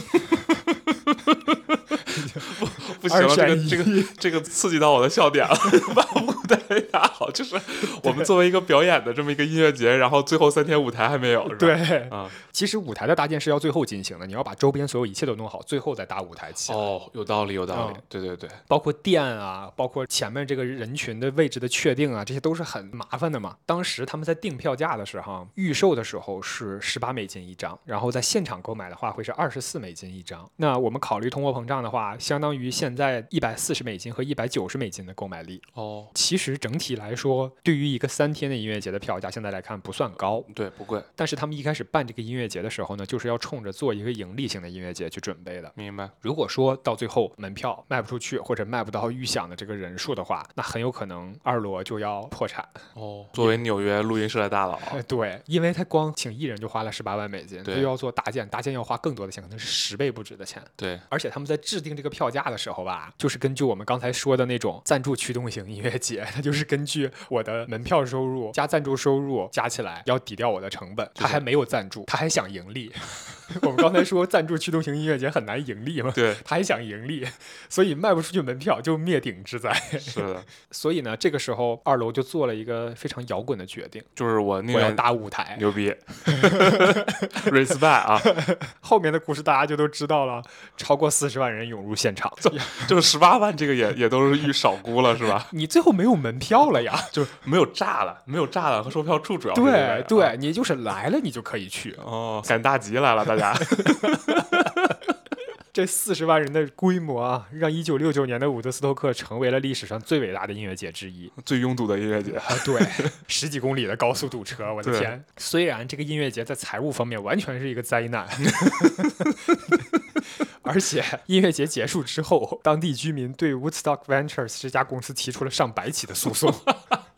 不行了，二这选个一这个 这个刺激到我的笑点了， 把舞台打好，就是我们作为一个表演的这么一个音乐节，然后最后三天舞台还没有，是吧？对，啊，其实舞台的搭建是要最后进行的，你要把周边所有一切都弄好，最后再搭舞台起来，哦，有道理，有道理嗯，对对对，包括店啊，包括前面这个人群的位置的确定啊，这些都是很麻烦的嘛。当时他们在定票价的时候，预售的时候是十八美金一张，然后在现场购买的话会是二十四美金一张。那我们考虑通货膨胀的话，相当于现在一百四十美金和一百九十美金的购买力。哦，其实整体来说，对于一个三天的音乐节的票价，现在来看不算高。对，不贵，但是他们一开始办这个音乐节的时候呢，就是要冲着做一个盈利性的音乐节去准备的。明白，如果说到最后门票卖不出去，或者卖不到预想的这个人数的话，那很有可能二罗就要破产。哦，作为纽约录音室的大佬，哎，对，因为他光请艺人就花了十八万美金，他对又要做搭建，搭建要花更多的钱，可能是十倍不止的钱。 对，而且他们在制定这个票价的时候吧，就是根据我们刚才说的那种赞助驱动型音乐节， 它就是根据我的门票收入加赞助收入加起来要抵掉我的成本。是他的还没有赞助，他还想盈利。 我们刚才说赞助驱动型音乐节很难盈利嘛，对，他还想盈利， 所以卖不出去门票就灭顶之灾。是的，所以呢，这个时候二楼就做了一个非常摇滚的决定，就是我宁我要愿搭舞台。牛逼 ，respect 啊，后面的故事大家就都知道了，超过四十万人涌入现场，就是十八万这个也也都是预少估了，是吧？ 你最后没有门票了呀？就是 没有炸了，没有炸了和售票处主要是这个对啊对，你就是来了你就可以去。哦，赶大集来了，大家。 这四十万人的规模啊，让一九六九年的伍德斯托克成为了历史上最伟大的音乐节之一。最拥堵的音乐节。啊，对， 十几公里的高速堵车，我的对天！虽然这个音乐节在财务方面完全是一个灾难， 而且音乐节结束之后，当地居民对 Woodstock Ventures 这家公司提出了上百起的诉讼。